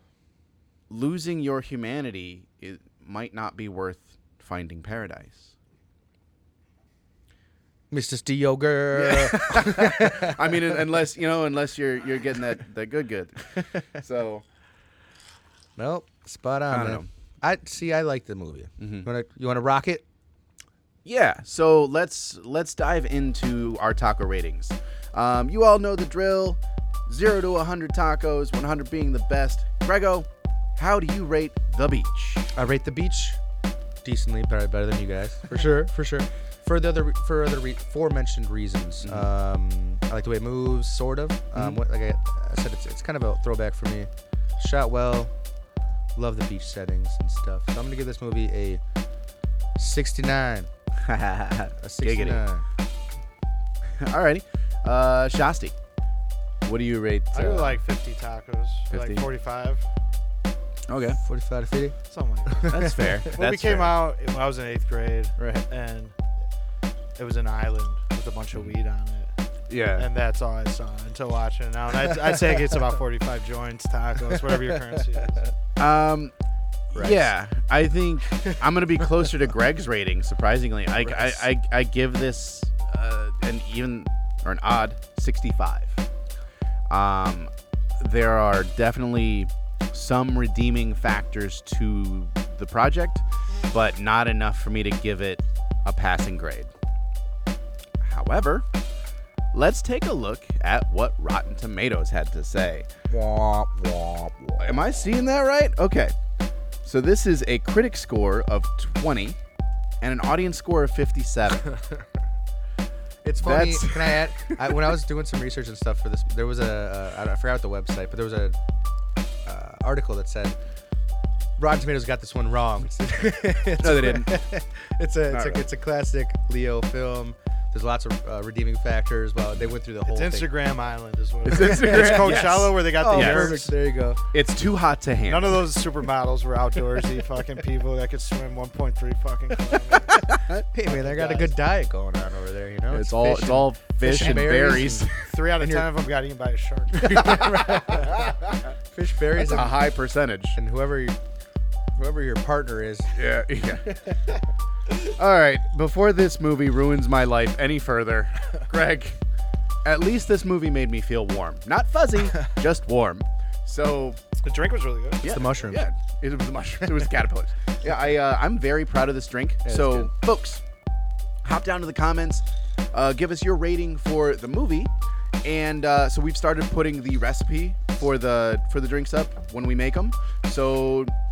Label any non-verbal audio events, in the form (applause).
losing your humanity it might not be worth finding paradise. Mr. Steal Girl. (laughs) (laughs) I mean, unless you know, unless you're you're getting that that good good. So Nope. Spot on. I don't man. know. I see. I like the movie. You wanna you wanna rock it? Yeah, so let's let's dive into our taco ratings. Um, you all know the drill: zero to hundred tacos, one hundred being the best. Grego, how do you rate the beach? I rate the beach decently, better better than you guys for sure, (laughs) for sure. For the other for other re- aforementioned reasons, um, I like the way it moves, sort of. Um, what, like I, I said, it's, it's kind of a throwback for me. Shot well, love the beach settings and stuff. So I'm gonna give this movie a 69. (laughs) A 69. (laughs) Alrighty, uh, Shasti, what do you rate? I go uh, like 50 tacos, 50? like 45, okay, 45 to 50. something like that. that's fair. (laughs) when that's we came fair. out, when I was in eighth grade, Right. and it was an island with a bunch of weed on it, yeah, and that's all I saw until watching it now. And I'd, I'd say it gets about 45 joints, tacos, whatever your currency is. Um, Rice. yeah, I think I'm gonna be closer to Greg's rating. Surprisingly, I I, I, I give this uh, an even or an odd 65. Um, there are definitely some redeeming factors to the project, but not enough for me to give it a passing grade. However, let's take a look at what Rotten Tomatoes had to say. Am I seeing that right? Okay. So this is a critic score of 20 and an audience score of 57. (laughs) It's funny. That's- Can I add? I, when I was doing some research and stuff for this, there was a uh, I, forgot the website, but there was a uh, article that said Rotten Tomatoes got this one wrong. (laughs) No, they didn't. (laughs) it's a it's Not a, really. it's a classic Leo film. There's lots of uh, redeeming factors. Well, they went through the whole It's thing. Instagram Island is what it It's is. Instagram, It's Coachella yes. where they got Oh, the Yes. perfect. There you go. It's too hot to handle. None of those supermodels were outdoorsy (laughs) fucking people that could swim 1.3 fucking kilometers. (laughs) Hey man, I got a good diet going on over there. You know, It's all fish it's and- all fish, fish and and berries. berries (laughs) Three out of ten of them got eaten by a shark. fish berries That's a high percentage. and whoever you, whoever your partner is. Yeah, yeah. All right, before this movie ruins my life any further, (laughs) Greg, at least this movie made me feel warm. Not fuzzy, (laughs) just warm. So, the drink was really good. yeah, the mushrooms. Yeah, it was the mushrooms. It was the caterpillars. Yeah, I uh, I'm very proud of this drink. it's so, folks, hop down to the comments, uh, give us your rating for the movie, and uh, so we've started putting the recipe for the for the drinks up when we make them. So